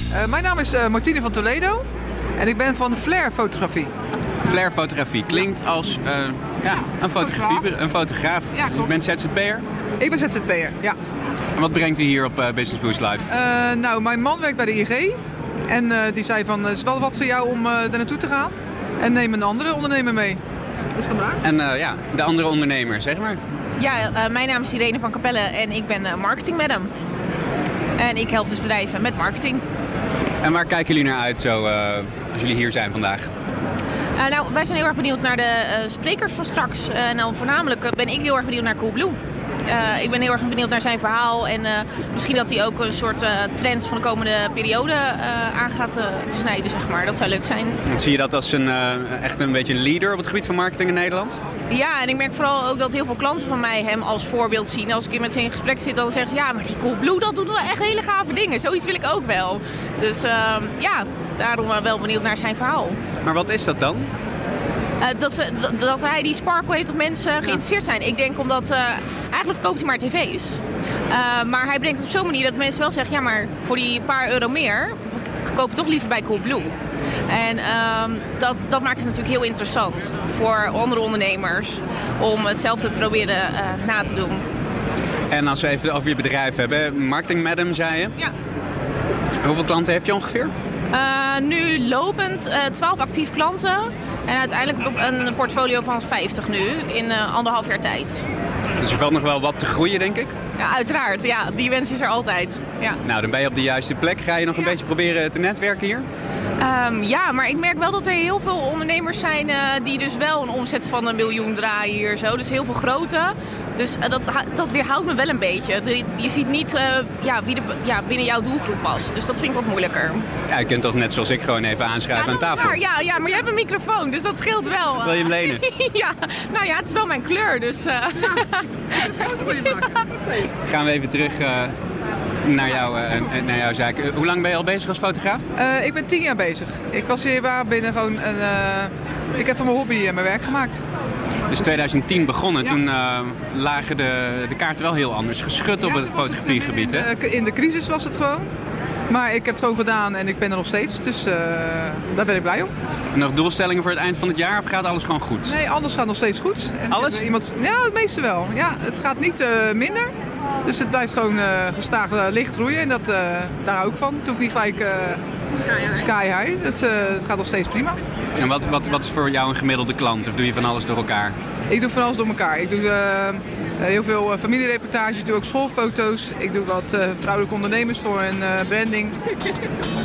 Eh, mijn naam is eh, Martine van Toledo en ik ben van Flair Fotografie. Flairfotografie klinkt als eh, ja, een, fotografie, Fotograaf. een fotograaf. Ja, klopt. Je bent ZZP'er. Ik ben ZZP'er, ja. En wat brengt u hier op eh, Business Boost Live? Eh, nou, mijn man werkt bij de IG en eh, die zei van, eh, is wel wat voor jou om eh, daar naartoe te gaan en neem een andere ondernemer mee. Dus vandaar. En eh, ja, de andere ondernemer, zeg maar. Ja, eh, mijn naam is Irene van Capelle en ik ben eh, marketing madam. En ik help dus bedrijven met marketing. En waar kijken jullie naar uit zo, eh, als jullie hier zijn vandaag? Eh, nou, wij zijn heel erg benieuwd naar de eh, sprekers van straks. en nou, voornamelijk eh, ben ik heel erg benieuwd naar Coolblue. Eh ik ben heel erg benieuwd naar zijn verhaal. En eh, misschien dat hij ook een soort eh, trends van de komende periode eh, aan gaat eh, snijden, zeg maar. Dat zou leuk zijn. En Zie je dat als een, eh, echt een beetje een leader op het gebied van marketing in Nederland? Ja, en ik merk vooral ook dat heel veel klanten van mij hem als voorbeeld zien. Als ik hier met ze in gesprek zit, dan zeggen ze... ja, maar die Coolblue, dat doet wel echt hele gave dingen. Zoiets wil ik ook wel. Dus ehm, ja, daarom eh, wel benieuwd naar zijn verhaal. Maar wat is dat dan? Eh, dat, ze, dat, dat hij die sparkle heeft dat mensen geïnteresseerd zijn. Ik denk omdat... eh, eigenlijk verkoopt hij maar tv's. Eh, maar hij brengt het op zo'n manier dat mensen wel zeggen... ja, maar voor die paar euro meer... ik koop het toch liever bij Coolblue. En ehm, dat, dat maakt het natuurlijk heel interessant voor andere ondernemers om hetzelfde te proberen eh, na te doen. En als we even over je bedrijf hebben, marketing madam zei je. Ja. Hoeveel klanten heb je ongeveer? Eh, nu lopend eh 12 actief klanten en uiteindelijk op een portfolio van 50 nu in eh, anderhalf jaar tijd. Dus er valt nog wel wat te groeien, denk ik. Ja, uiteraard, ja, die wens is er altijd. Ja. Nou, dan ben je op de juiste plek. Ga je nog een beetje proberen te netwerken hier? Ehm, ja, maar ik merk wel dat er heel veel ondernemers zijn eh, die dus wel een omzet van een miljoen draaien hier zo. Dus heel veel grote. Dus eh, dat, ha- dat weerhoudt me wel een beetje. De- je ziet niet eh, ja, wie de, ja, binnen jouw doelgroep past. Dus dat vind ik wat moeilijker. Ja, je kunt dat net zoals ik gewoon even aanschrijven ja, aan dat is tafel. waar. Ja, ja, maar jij hebt een microfoon, dus dat scheelt wel. Wil je hem lenen? ja, nou ja, het is wel mijn kleur, dus... eh, Gaan we even terug eh, naar, jou, eh, eh, naar jouw zaak. Eh, hoe lang ben je al bezig als fotograaf? Eh, ik ben tien jaar bezig. Ik was hier waar binnen gewoon een... eh, ik heb van mijn hobby eh, mijn werk gemaakt. Dus 2010 begonnen. Ja. Toen eh, lagen de, de kaarten wel heel anders geschud op Ja, het toen was het, eh, fotografiegebied. Hè? midden In de, in de crisis was het gewoon. Maar ik heb het gewoon gedaan en ik ben er nog steeds. Dus eh, daar ben ik blij om. Nog doelstellingen voor het eind van het jaar of gaat alles gewoon goed? Nee, alles gaat nog steeds goed. En Alles? ik heb Iemand, ja, het meeste wel. Ja, het gaat niet eh, minder. Dus het blijft gewoon eh, gestaag eh, licht groeien. En dat, eh, daar hou ik van. Het hoeft niet gelijk eh, sky high. Het, eh, het gaat nog steeds prima. En wat, wat, wat is voor jou een gemiddelde klant? Of doe je van alles door elkaar? Ik doe van alles door elkaar. Ik doe eh, eh, heel veel eh, familiereportages, ik doe ook schoolfoto's. Ik doe wat eh, vrouwelijke ondernemers voor hun eh, branding.